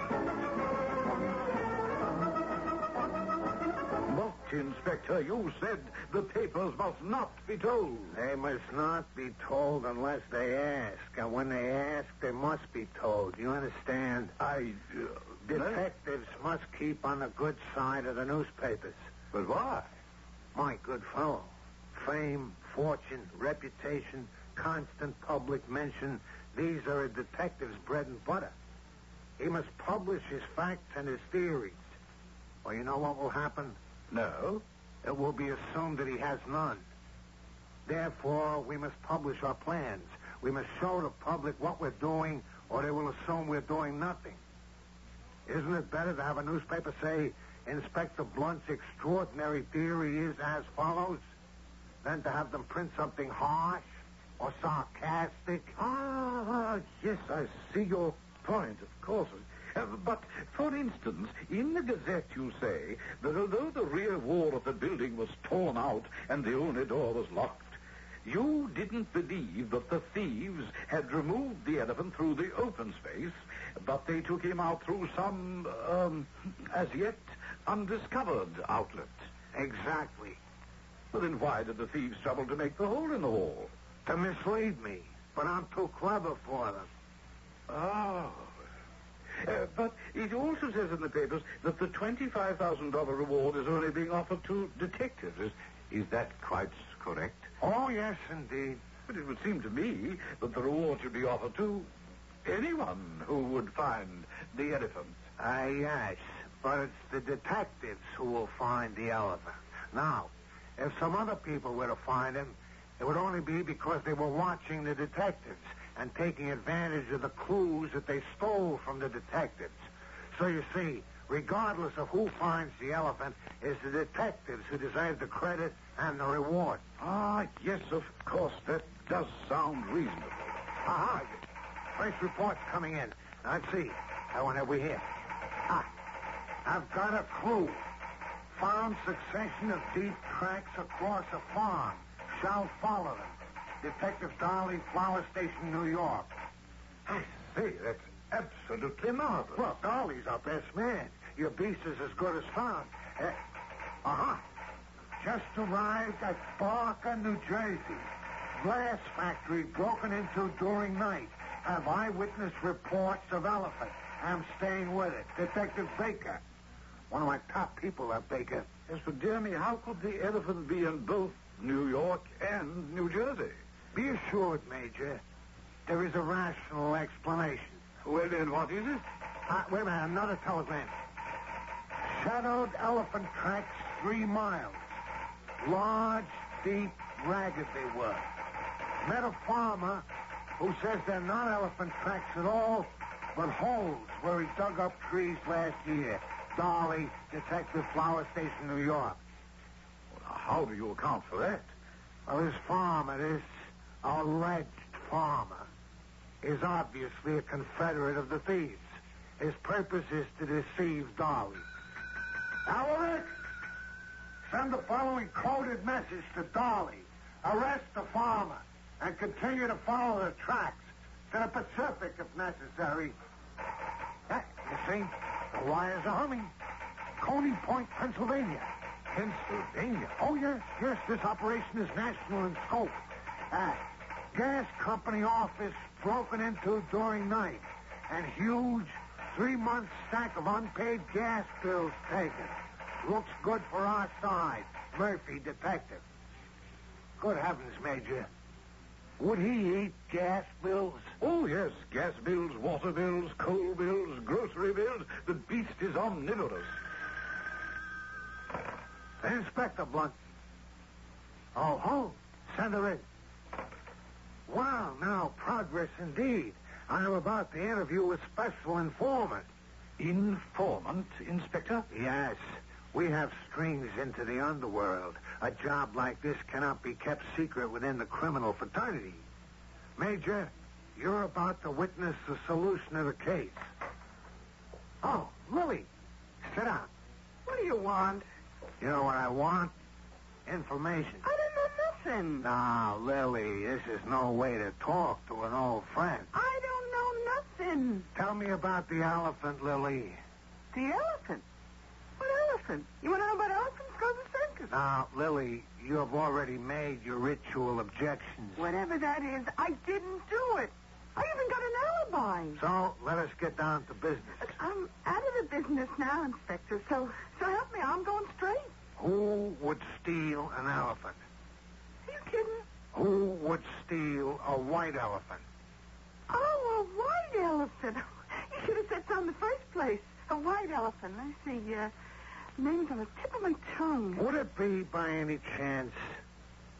Inspector, you said the papers must not be told. They must not be told unless they ask. And when they ask, they must be told. You understand? I. Uh, Detectives must keep on the good side of the newspapers. But why? My good fellow. Fame, fortune, reputation, constant public mention. These are a detective's bread and butter. He must publish his facts and his theories. Well, you know what will happen? No. It will be assumed that he has none. Therefore, we must publish our plans. We must show the public what we're doing, or they will assume we're doing nothing. Isn't it better to have a newspaper say Inspector Blunt's extraordinary theory is as follows than to have them print something harsh or sarcastic? Ah, yes, I see your point, of course. Uh, but, for instance, in the Gazette you say that although the rear wall of the building was torn out and the only door was locked, you didn't believe that the thieves had removed the elephant through the open space, but they took him out through some, um, as yet undiscovered outlet. Exactly. Well, then why did the thieves trouble to make the hole in the wall? To mislead me. But I'm too clever for them. Oh. Uh, but it also says in the papers that the $25,000 reward is only being offered to detectives. Is, is that quite correct? Oh, yes, indeed. But it would seem to me that the reward should be offered to anyone who would find the elephant. Ah, yes. But it's the detectives who will find the elephant. Now, if some other people were to find him, it would only be because they were watching the detectives and taking advantage of the clues that they stole from the detectives. So you see, regardless of who finds the elephant, it's the detectives who deserve the credit and the reward. Ah, yes, of course. That does sound reasonable. Aha. First report's coming in. Now, let's see. How one have we here? Ah, I've got a clue. Found succession of deep tracks across a farm. Shall follow them. Detective Darley, Flower Station, New York. I say, that's absolutely marvelous. Well, Darley's our best man. Your beast is as good as found. Uh huh. Just arrived at Barker, New Jersey. Glass factory broken into during night. have eyewitness reports of elephant. I'm staying with it. Detective Baker. One of my top people, that Baker. Yes, but dear me, how could the elephant be in both New York and New Assured, Major, there is a rational explanation. Well, then, what is it? Uh, wait a minute, another telegram. Shadowed elephant tracks three miles. Large, deep, ragged they were. Met a farmer who says they're not elephant tracks at all, but holes where he dug up trees last year. Darley, Detective Flower Station, New York. Well, how do you account for that? Well, this farmer, this alleged farmer, is obviously a confederate of the thieves. His purpose is to deceive Darley. Alaric, send the following coded message to Darley. Arrest the farmer and continue to follow the tracks to the Pacific if necessary. You see, the wires are humming. Coney Point, Pennsylvania. Pennsylvania? Oh, yes, yes. This operation is national in scope. Gas company office broken into during night. And huge three-month stack of unpaid gas bills taken. Looks good for our side. Murphy, detective. Good heavens, Major. Would he eat gas bills? Oh, yes. Gas bills, water bills, coal bills, grocery bills. The beast is omnivorous. Inspector Blunt. Oh, ho. Send her in. Wow, now, progress indeed. I am about to interview a special informant. Informant, Inspector? Yes. We have strings into the underworld. A job like this cannot be kept secret within the criminal fraternity. Major, you're about to witness the solution of the case. Oh, Lily, sit down. What do you want? You know what I want? Information. I nothing. Now, Lily, this is no way to talk to an old friend. I don't know nothing. Tell me about the elephant, Lily. The elephant. What elephant? You want to know about elephants? Go to the circus. Now, Lily, you have already made your ritual objections. Whatever that is, I didn't do it. I even got an alibi. So, let us get down to business. Look, I'm out of the business now, Inspector, so so help me. I'm going straight. Who would steal an elephant? Kidding? Who would steal a white elephant? Oh, a white elephant. You should have said so in the first place. A white elephant. I see. Uh, name's on the tip of my tongue. Would it be, by any chance,